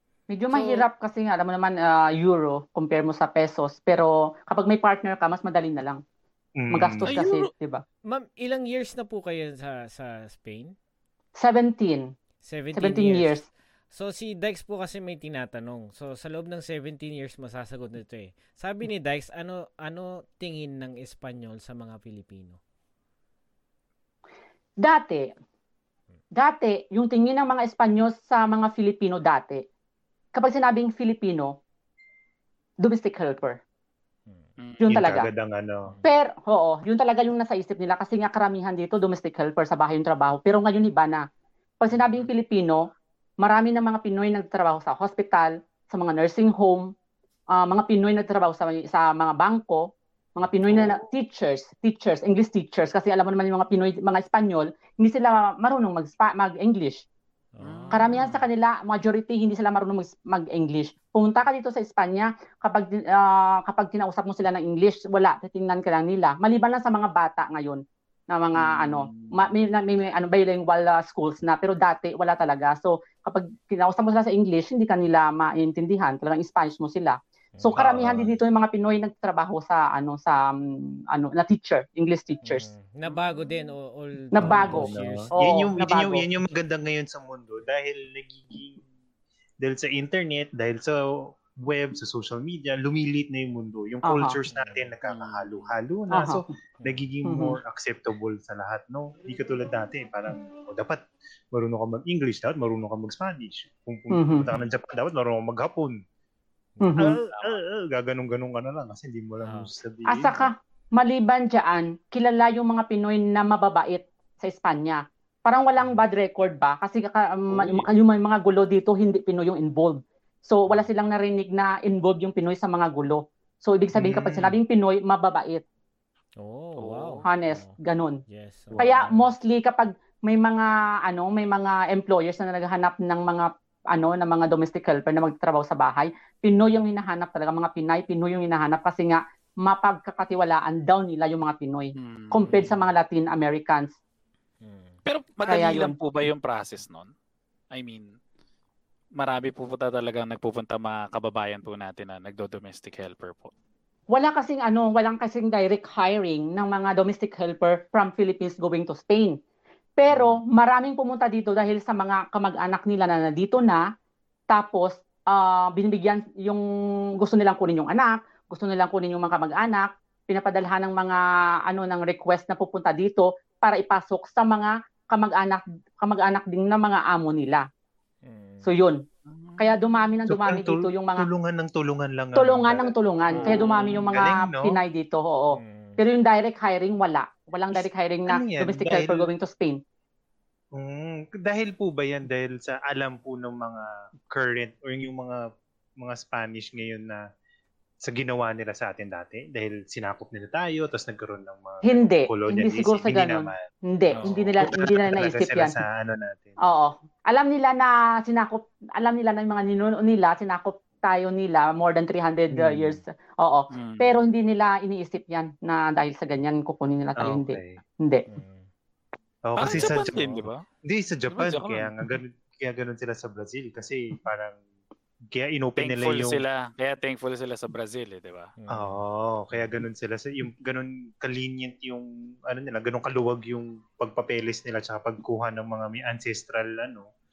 Medyo So- mahirap kasi nga, alam mo naman, ah, euro, compare mo sa pesos. Pero kapag may partner ka, mas madali na lang. Mm. Magastos kasi, di ba? Ma'am, ilang years na po kayo sa sa Spain? 17. 17, 17 years. So si Dex po kasi may tinatanong. So sa loob ng 17 years masasagot nito eh. Sabi ni Dex, ano ano tingin ng Espanyol sa mga Pilipino? Dati, dati, yung tingin ng mga Espanyol sa mga Filipino dati, kapag sinabing Filipino, domestic helper. Yun Yung talaga. ang ano. Pero, oo, yun talaga yung nasa isip nila kasi nga karamihan dito domestic helper sa bahay yung trabaho. Pero ngayon iba na. Pag sinabing Filipino, marami na mga Pinoy nagtatrabaho sa hospital, sa mga nursing home, ah, mga Pinoy nagtatrabaho sa, sa mga bangko, mga Pinoy na, na teachers, teachers, English teachers kasi alam mo naman yung mga Pinoy, mga Espanyol, hindi sila marunong mag mag-English. Oh. Karamihan sa kanila, majority hindi sila marunong mag- mag-English. Pumunta ka dito sa Espanya, kapag ah, kapag kinausap mo sila ng English, wala, titingnan ka lang nila. Maliban lang sa mga bata ngayon na mga Mm. ano, ma- may, may, may, ano bilingual ah, schools na pero dati wala talaga. So kapag kinausap mo sila sa English, hindi kanila maintindihan, talagang Spanish mo sila. So Mm. karamihan Ah. din dito yung mga Pinoy nagtatrabaho sa ano sa um, ano na teacher, English teachers. Mm. Nabago din o all Nabago. those years. Oo, yan yung, yan nabago. yung, yan yung maganda ngayon sa mundo dahil nagiging dahil sa internet, dahil sa web, sa social media, lumilit na yung mundo. Yung Aha. cultures natin nagkakahalo-halo na. Aha. So, nagiging Mhm. more acceptable sa lahat, no? Hindi katulad dati, parang, o dapat marunong ka mag-English, dapat marunong ka mag-Spanish. Kung Mhm. pumunta ka ng Japan, dapat marunong ka mag-Hapon. Mhm. Ah, ah, ah, gaganong-ganong ka na lang kasi hindi mo lang Ah. sabihin. At saka, maliban dyan, kilala yung mga Pinoy na mababait sa Espanya. Parang walang bad record ba? Kasi kaka, um, Uy. yung, yung mga gulo dito, hindi Pinoy yung involved. So, wala silang narinig na involved yung Pinoy sa mga gulo. So, ibig sabihin kapag Mm. sinabing Pinoy, mababait. Oh, wow. Honest, Oh, ganun. Yes. Kaya Wow. mostly kapag may mga ano, may mga employers na naghahanap ng mga ano, ng mga domestic helper na magtatrabaho sa bahay, Pinoy yung hinahanap talaga, mga Pinay, Pinoy yung hinahanap kasi nga mapagkakatiwalaan daw nila yung mga Pinoy Hmm. compared sa mga Latin Americans. Mm. Pero madali Kaya lang yun. po ba yung process nun? I mean, marami po po talagang nagpupunta mga kababayan po natin na nagdo-domestic helper po. Wala kasing ano, walang kasing direct hiring ng mga domestic helper from Philippines going to Spain. Pero maraming pumunta dito dahil sa mga kamag-anak nila na nandito na, tapos ah, binibigyan yung gusto nilang kunin yung anak, gusto nilang kunin yung mga kamag-anak, pinapadalhan ng mga ano ng request na pupunta dito para ipasok sa mga kamag-anak kamag-anak din ng mga amo nila. Mm. So yun. Kaya dumami ng So, dumami tul- dito yung mga Tulungan ng tulungan lang. ang- tulungan ng tulungan. Kaya dumami yung mga Galing, no? Pinay dito, oo. Mm. Pero yung direct hiring, wala. Walang direct hiring na Ano yan? domestic Dahil- helper going to Spain. Mm, dahil po ba yan dahil sa alam po ng mga current or yung mga mga Spanish ngayon na sa ginawa nila sa atin dati dahil sinakop nila tayo tapos nagkaroon ng mga Hindi, hindi siguro sa Hindi ganun. naman. Hindi, Oo. hindi nila hindi nila naisip yan. sa ano natin. Oo. Alam nila na sinakop, alam nila na yung mga ninuno nila, sinakop tayo nila more than 300 uh, Hmm. years. Oo. Mm. Pero hindi nila iniisip yan na dahil sa ganyan kukunin nila tayo. Hindi. Okay. Hindi. Mm. Oh, kasi sa Japan di ba? Hindi sa Japan, Japan. kaya nga ganun, kaya ganun sila sa Brazil kasi parang kaya inopen nila yung sila. Kaya thankful sila sa Brazil, eh, di ba? Mm. Oo, kaya ganun sila sa yung ganun kalinient yung ano nila, ganun kaluwag yung pagpapeles nila tsaka pagkuha ng mga may ancestral ano